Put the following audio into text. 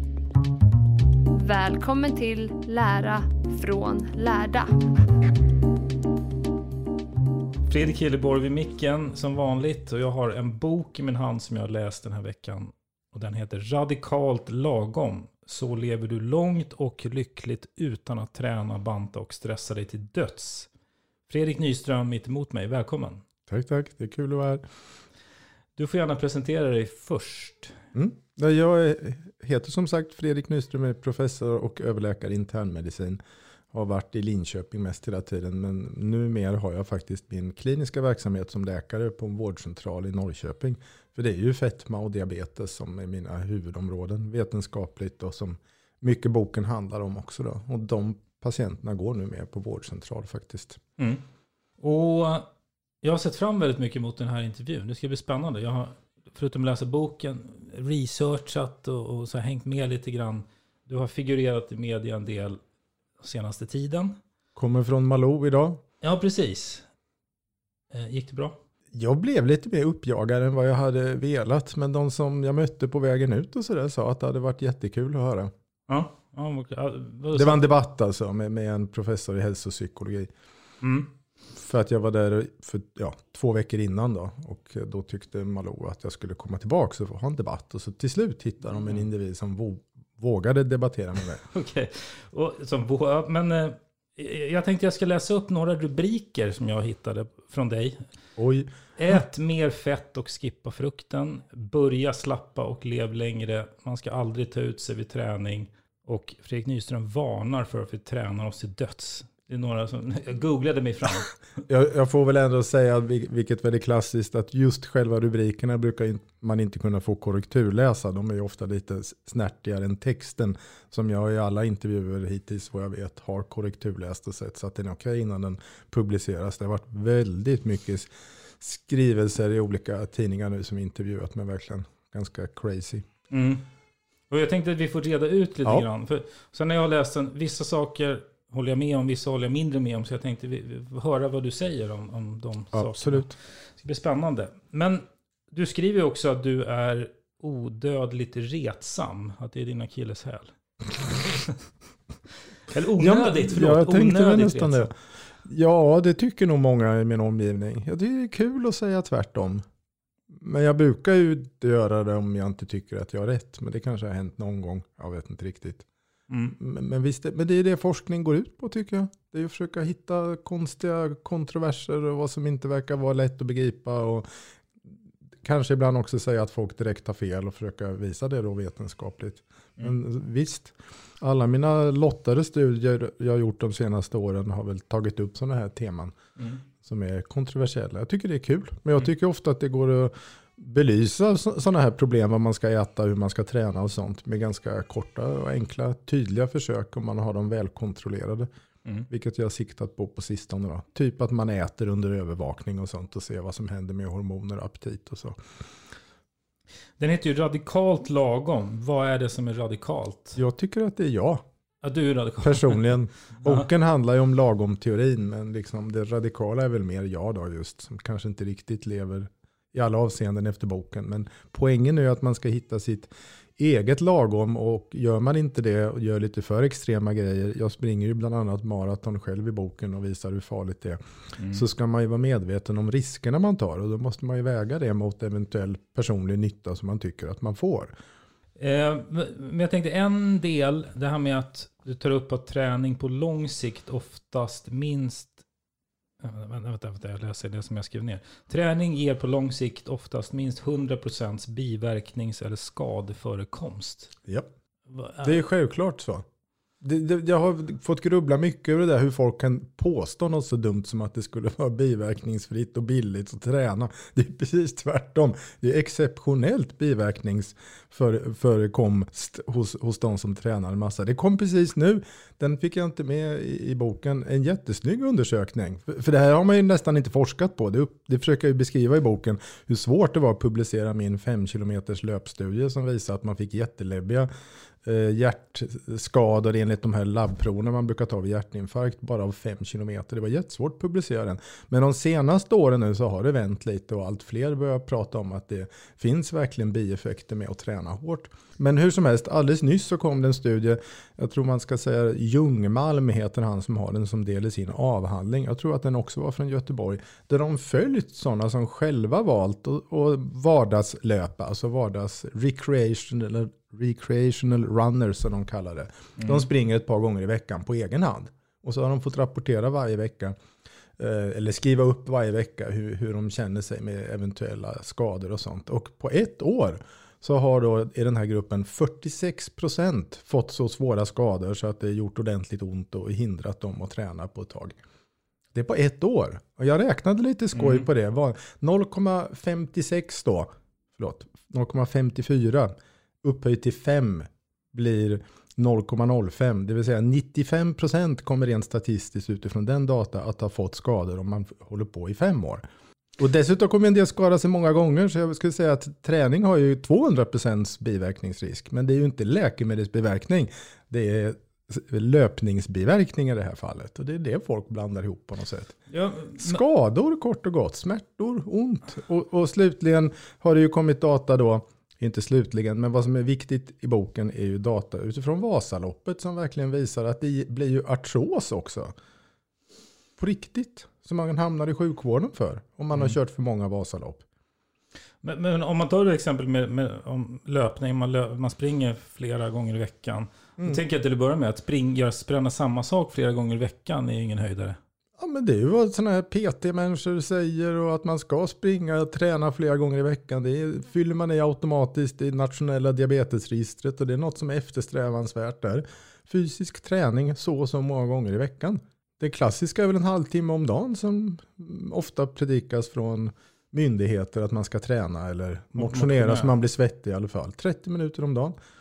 Välkommen till Lära från lärda. Fredrik Hilleborg vid micken som vanligt. Och jag har en bok i min hand som jag har läst den här veckan. Och den heter Radikalt lagom. Så lever du långt och lyckligt utan att träna, banta och stressa dig till döds. Fredrik Nyström mitt emot mig. Välkommen. Tack, tack. Det är kul att vara här. Du får gärna presentera dig först. Mm. Ja, Jag heter som sagt Fredrik Nyström, är professor och överläkare i internmedicin. Har varit i Linköping mest hela tiden, men numera har jag faktiskt min kliniska verksamhet som läkare på en vårdcentral i Norrköping. För det är ju fetma och diabetes som är mina huvudområden vetenskapligt och som mycket boken handlar om också. Då. Och de patienterna går nu med på vårdcentral faktiskt. Mm. Och jag har sett fram väldigt mycket mot den här intervjun. Det ska bli spännande. Jag har, förutom att läsa boken, researchat och, och så hängt med lite grann. Du har figurerat i media en del senaste tiden. Kommer från Malou idag. Ja, precis. Eh, gick det bra? Jag blev lite mer uppjagad än vad jag hade velat. Men de som jag mötte på vägen ut och sådär sa att det hade varit jättekul att höra. Ja. ja, Det var en debatt alltså med, med en professor i hälsopsykologi. mm. För att jag var där för ja, två veckor innan då. Och då tyckte Malou att jag skulle komma tillbaka och ha en debatt. Och så till slut hittade de en Mm. individ som vågade debattera med mig. Okej. Som ja, Men eh, jag tänkte jag ska läsa upp några rubriker som jag hittade från dig. Oj, Ät mer fett och skippa frukten. Börja slappa och lev längre. Man ska aldrig ta ut sig vid träning. Och Fredrik Nyström varnar för att vi tränar oss till döds. Det är några som... Jag googlade mig fram. jag, jag får väl ändå säga, vil- vilket väldigt klassiskt, att just själva rubrikerna brukar in- man inte kunna få korrekturläsa. De är ju ofta lite snärtigare än texten. Som jag i alla intervjuer hittills, vad jag vet, har korrekturläst och sett. Så att den är okej innan den publiceras. Det har varit väldigt mycket skrivelser i olika tidningar nu som intervjuat mig verkligen. Ganska crazy. Mm. Och jag tänkte att vi får reda ut lite Ja. grann. För sen när jag har läst den, vissa saker håller jag med om, vissa håller jag mindre med om. Så jag tänkte vi, vi höra vad du säger om, om de sakerna. Absolut. Det ska bli spännande. Men du skriver ju också att du är odödligt retsam. Att det är din akilleshäl. Eller onödigt, ja, förlåt. Jag tänkte onödigt nästan retsam. det. Ja, det tycker nog många i min omgivning. Jag tycker det är kul att säga tvärtom. Men jag brukar ju göra det om jag inte tycker att jag har rätt. Men det kanske har hänt någon gång. Jag vet inte riktigt. Mm. Men, men, visst, men det är det forskning går ut på tycker jag. Det är att försöka hitta konstiga kontroverser och vad som inte verkar vara lätt att begripa. Och kanske ibland också säga att folk direkt har fel och försöka visa det då vetenskapligt. Mm. Men visst, alla mina lottade studier jag har gjort de senaste åren har väl tagit upp sådana här teman Mm. som är kontroversiella. Jag tycker det är kul. Men jag Mm. tycker ofta att det går att belysa sådana här problem, vad man ska äta, hur man ska träna och sånt med ganska korta och enkla, tydliga försök om man har dem välkontrollerade. Mm. Vilket jag har siktat på på sistone. Då. Typ att man äter under övervakning och sånt och ser vad som händer med hormoner och aptit och så. Den heter ju radikalt lagom. Vad är det som är radikalt? Jag tycker att det är jag Ja, du är radikal. personligen. Boken handlar ju om lagom teorin men liksom det radikala är väl mer jag då just. Som kanske inte riktigt lever i alla avseenden efter boken. Men poängen är att man ska hitta sitt eget lagom och gör man inte det och gör lite för extrema grejer. Jag springer ju bland annat maraton själv i boken och visar hur farligt det är. Mm. Så ska man ju vara medveten om riskerna man tar och då måste man ju väga det mot eventuell personlig nytta som man tycker att man får. Eh, men jag tänkte en del, det här med att du tar upp att träning på lång sikt oftast minst... Vänta, vänta, vänta, jag läser det som jag skrev ner. Träning ger på lång sikt oftast minst 100% biverknings eller skadeförekomst. Ja. Det är självklart så. Det, det, jag har fått grubbla mycket över det där hur folk kan påstå något så dumt som att det skulle vara biverkningsfritt och billigt att träna. Det är precis tvärtom. Det är exceptionellt biverkningsförekomst hos, hos de som tränar en massa. Det kom precis nu, den fick jag inte med i, i boken, en jättesnygg undersökning. För, för det här har man ju nästan inte forskat på. Det, det försöker jag ju beskriva i boken hur svårt det var att publicera min 5 km löpstudie som visar att man fick jätteläbbiga eh, hjärtskador enligt de här labbproverna man brukar ta vid hjärtinfarkt bara av 5 km. Det var jättesvårt att publicera den. Men de senaste åren nu så har det vänt lite och allt fler börjar prata om att det finns verkligen bieffekter med att träna hårt. Men hur som helst, alldeles nyss så kom det en studie, jag tror man ska säga Ljungmalm heter han som har den som del i sin avhandling. Jag tror att den också var från Göteborg. Där de följt sådana som själva valt att vardagslöpa, alltså vardags recreational, recreational runners som de kallar det. De springer ett par gånger i veckan på egen hand. Och så har de fått rapportera varje vecka, eh, eller skriva upp varje vecka hur, hur de känner sig med eventuella skador och sånt. Och på ett år så har då i den här gruppen 46% fått så svåra skador så att det gjort ordentligt ont och hindrat dem att träna på ett tag. Det är på ett år. Och jag räknade lite skoj Mm. på det. Var 0,56 då, förlåt, 0,54 upphöjt till 5 blir 0,05. Det vill säga 95% kommer rent statistiskt utifrån den data att ha fått skador om man håller på i fem år. Och dessutom kommer en del skada sig många gånger. Så jag skulle säga att träning har ju 200% biverkningsrisk. Men det är ju inte läkemedelsbiverkning. Det är löpningsbiverkning i det här fallet. Och det är det folk blandar ihop på något sätt. Ja, Skador kort och gott, smärtor, ont. Och, och slutligen har det ju kommit data då, inte slutligen, men vad som är viktigt i boken är ju data utifrån Vasaloppet som verkligen visar att det blir ju artros också. På riktigt. Som man hamnar i sjukvården för om man har kört för många Vasalopp. Men, men om man tar ett exempel med, med om löpning, man, lö, man springer flera gånger i veckan. Mm. Då tänker jag till att börja med att springa samma sak flera gånger i veckan är ju ingen höjdare. Ja men det är ju vad sådana här PT-människor säger och att man ska springa och träna flera gånger i veckan. Det är, fyller man i automatiskt i nationella diabetesregistret och det är något som är eftersträvansvärt där. Fysisk träning så och så många gånger i veckan. Det klassiska är väl en halvtimme om dagen som ofta predikas från myndigheter att man ska träna eller motionera motionera. så man blir svettig i alla fall. 30 minuter om dagen.